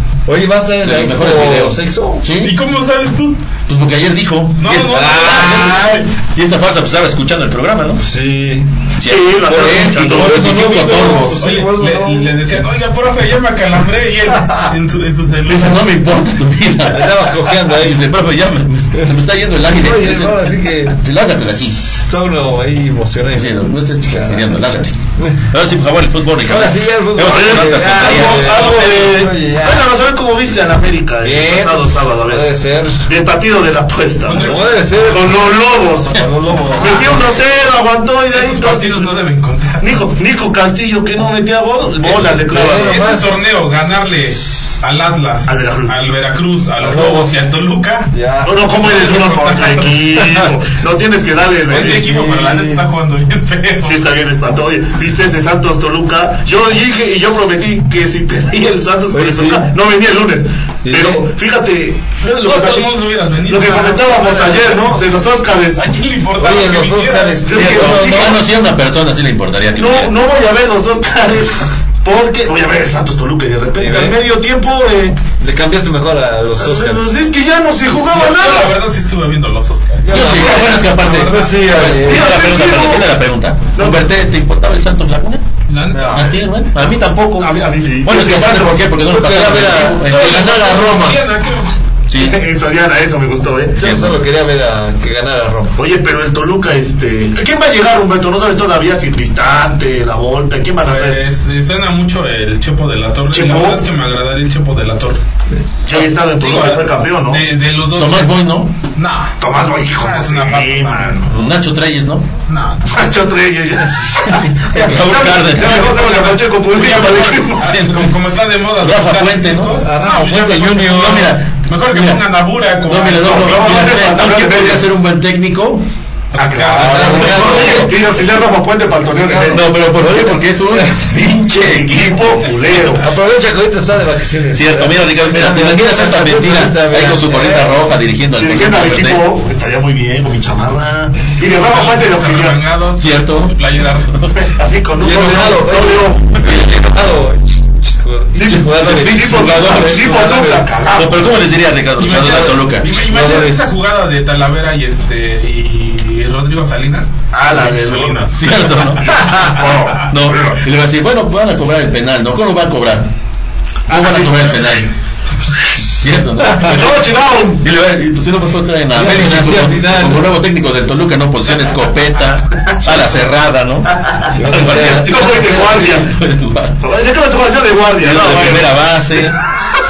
Oye, va a estar en De la los mejores expo videos. sexo. ¿Y ¿Sí? cómo sabes tú? Pues porque ayer dijo. No, y, no, no. Ay, y esta farsa pues estaba escuchando el programa, ¿no? Sí. Sí, Sí. lo Por andaba él, escuchando. y por eso no Cinco me cotorros. Oye, Sí, bueno, le, no. le decían, oiga, profe, ya me acalambré. Y él, en su, en su Dice, celular. no me importa tu vida. Estaba cojeando ahí. Dice, profe, ya me, me- se me está yendo el aire. Oye, Dice, ahora sí que- Lárgatela así. Está uno ahí emocionado. Sí, no, no estés fastidiando, lárgate. Ahora sí, por favor, el fútbol, Ricardo. Ahora sí, ya el fútbol. Vamos a hacer Oye, notas ya, tonterías. algo- Algo de- Oye, ya. Bueno, vamos a ver cómo viste al América el Bien, pasado pues, sábado, a ver. Puede ser. Del partido de la apuesta. ¿no? Como debe ser. pues, Con los lobos. los lobos. Metió 1-0, aguantó y de ahí Esos dos- partidos no deben contar. Nico, Nico Castillo, que no metía gol, bola, le clava. Bueno, Este más. torneo, ganarle al Atlas, Al Veracruz. Veracruz, a los Al Lobos. Lobos y al Toluca. Ya. No, no, ¿cómo eres uno contra equipo? No tienes que darle el Buen este equipo, pero la neta está jugando bien feo. Sí, está bien espantado. Oye, ¿viste ese Santos Toluca? Yo dije y yo prometí que si perdía el Santos con Oye, el sí. Toluca, no venía el lunes. Sí, Pero sí. fíjate, lo No, que, todo el mundo hubieras venido. lo que comentábamos ayer, ¿no? De los Óscares. ¿A quién le importa Oye, lo que los vinieras? Óscares. Yo dije, Cierto. no, Ah, no, si a una persona sí le importaría que No, hubiera. no voy a ver los Óscares porque voy a ver el Santos Toluca y de repente Ya al ve. medio tiempo eh, Le cambiaste mejor a los Oscars. pues es que ya no se jugaba Yo, la nada. verdad sí estuve viendo los Oscars. Yo sí, bueno, es que aparte. La verdad, sí, Bueno, oye. esa es la pregunta, Sí, pero no. esa es la pregunta. No. Humberté, ¿te importaba el Santos Laguna? La neta, ¿A ti, Rubén? A mí tampoco. A mí- a mí sí. Bueno, es que aparte, ¿por qué? Porque no lo Porque pasaba. a ver a- en- a ganar a Roma. Diana, ¿qué? Sí. En Soriana, eso me gustó, ¿eh? Yo solo quería ver a que ganara Roma. Oye, pero el Toluca, este. ¿Quién va a llegar, Humberto? No sabes todavía si Cristante, la Volpe, ¿quién va a traer? Pues, eh, suena mucho el Chepo de la Torre. Chepo. La verdad es que me agradaría el Chepo de la Torre. Ya había estado en Toluca, fue campeón, ¿no? De, de los dos. Tomás Boy, ¿no? Nah. Tomás Boy, hijo, Ah, es una sí, farsa, man. man. Nacho Treyes, ¿no? Nah. Pancho Treyes, ya. Raúl Cárdenas. Ya mejor dame la Pacheco Pulga, para el primo. Sí, Ah, como, como está de moda. Rafa los Puente, ¿no? clásicos. Ah, No, Rafa pues ya Puente mejor que Jr. pongan- No, mira. Mejor que Mira. pongan a Bura No, como mira, a- no, no, como no, a- mira, ¿tú ¿Quién podría ser un buen técnico? Ah, claro. claro. Oye, Y auxiliar Rafa Puente para el torneo. No, pero ¿por qué? Porque es un pinche equipo culero. Ah, pues, Aprovecha que ahorita está de vacaciones. Cierto, mira, Ricardo, mira, ¿te imaginas esta mentira? Ahí con su coleta roja dirigiendo al Dirigiendo al Verde. Eh, equipo, estaría muy bien con mi chamarra. Y de Rafa Puente de auxiliar. Arremangados, Cierto. su playera roja. Así con un Y enojado, eh. doble- doble- Enojado. eh. Dicho jugadores. Dicho jugadores. Sí, por dupla, carajo. No, pero ¿cómo les diría Ricardo? Imagina- Saludos a Toluca. ima- Imagina esa jugada de Talavera y este y Rodrigo Salinas. Ah, la de- Salinas. Cierto, ¿no? Oh. No, y le va a decir, bueno, pues van a cobrar el penal, ¿no? ¿Cómo van a cobrar? Ah, ¿Cómo van a cobrar el penal? Cierto, ¿no? No, chingado. Y le va a decir, pues si no pues otra en América, sí, al como, final. como nuevo técnico del Toluca, ¿no? Posición escopeta, ala cerrada, ¿no? Yo voy de guardia. Ya que me subo yo de guardia. Piloto No, de bueno. primera base.